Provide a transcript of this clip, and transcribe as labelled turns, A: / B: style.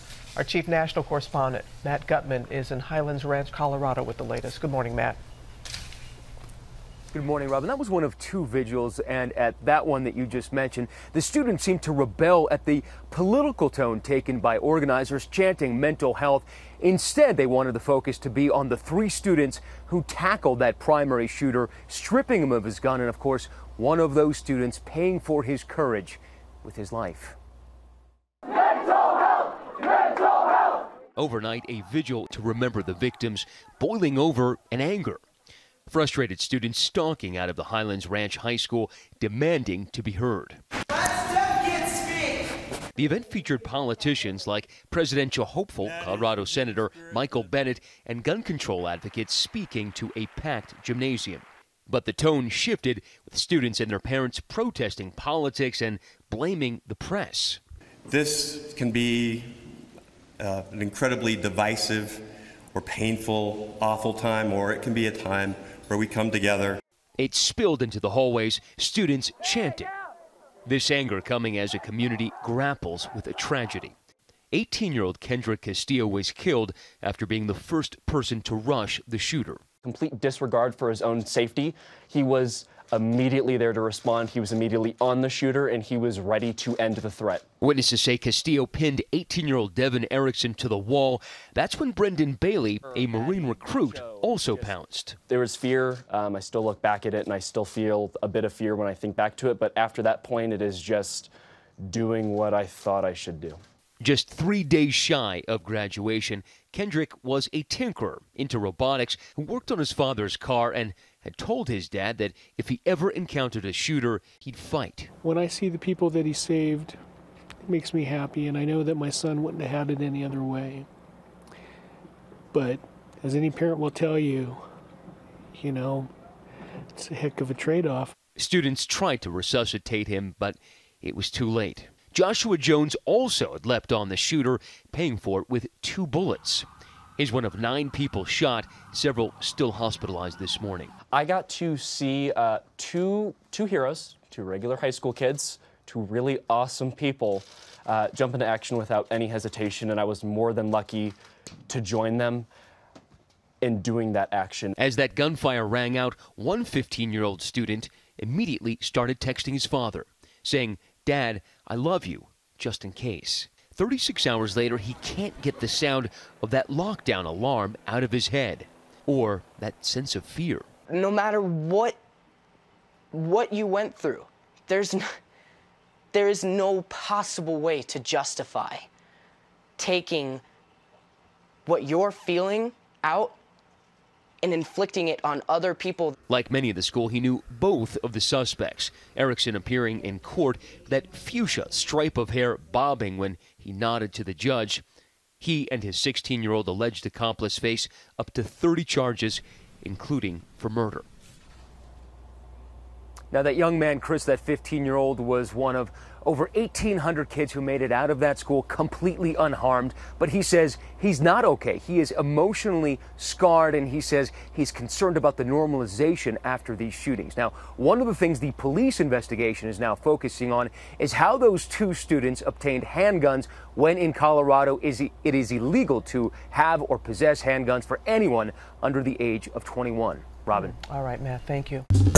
A: Our chief national correspondent, Matt Gutman, is in Highlands Ranch, Colorado with the latest. Good morning, Matt.
B: Good morning, Robin. That was one of two vigils, and at that one that you just mentioned, the students seemed to rebel at the political tone taken by organizers chanting mental health. Instead, they wanted the focus to be on the three students who tackled that primary shooter, stripping him of his gun, and of course, one of those students paying for his courage with his life. Overnight, a vigil to remember the victims, boiling over in anger. Frustrated students stalking out of the Highlands Ranch High School, demanding to be heard. The event featured politicians like presidential hopeful Colorado Senator Michael Bennet and gun control advocates speaking to a packed gymnasium. But the tone shifted with students and their parents protesting politics and blaming the press.
C: This can be uh, an incredibly divisive or painful, awful time, or it can be a time where we come together.
B: It spilled into the hallways, students chanting. This anger coming as a community grapples with a tragedy. 18 year old Kendrick Castillo was killed after being the first person to rush the shooter.
D: Complete disregard for his own safety. He was immediately there to respond. He was immediately on the shooter and he was ready to end the threat.
B: Witnesses say Castillo pinned 18 year old Devon Erickson to the wall. That's when Brendan Bialy, a Marine recruit, also pounced.
D: There was fear. Um, I still look back at it and I still feel a bit of fear when I think back to it. But after that point, it is just doing what I thought I should do.
B: Just three days shy of graduation, Kendrick was a tinkerer into robotics who worked on his father's car and had told his dad that if he ever encountered a shooter, he'd fight.
E: When I see the people that he saved, it makes me happy, and I know that my son wouldn't have had it any other way. But as any parent will tell you, you know, it's a heck of a trade off.
B: Students tried to resuscitate him, but it was too late. Joshua Jones also had leapt on the shooter, paying for it with two bullets. He's one of nine people shot, several still hospitalized this morning.
D: I got to see uh, two, two heroes, two regular high school kids, two really awesome people uh, jump into action without any hesitation, and I was more than lucky to join them in doing that action.
B: As that gunfire rang out, one 15 year old student immediately started texting his father, saying, Dad, I love you, just in case. 36 hours later, he can't get the sound of that lockdown alarm out of his head or that sense of fear.
F: No matter what what you went through, there's no, there is no possible way to justify taking what you're feeling out and inflicting it on other people.
B: Like many of the school, he knew both of the suspects. Erickson appearing in court, that fuchsia stripe of hair bobbing when he nodded to the judge. He and his 16 year old alleged accomplice face up to 30 charges, including for murder. Now, that young man, Chris, that 15 year old, was one of over 1,800 kids who made it out of that school completely unharmed. But he says he's not okay. He is emotionally scarred, and he says he's concerned about the normalization after these shootings. Now, one of the things the police investigation is now focusing on is how those two students obtained handguns when in Colorado is it is illegal to have or possess handguns for anyone under the age of 21. Robin.
A: All right, Matt, thank you.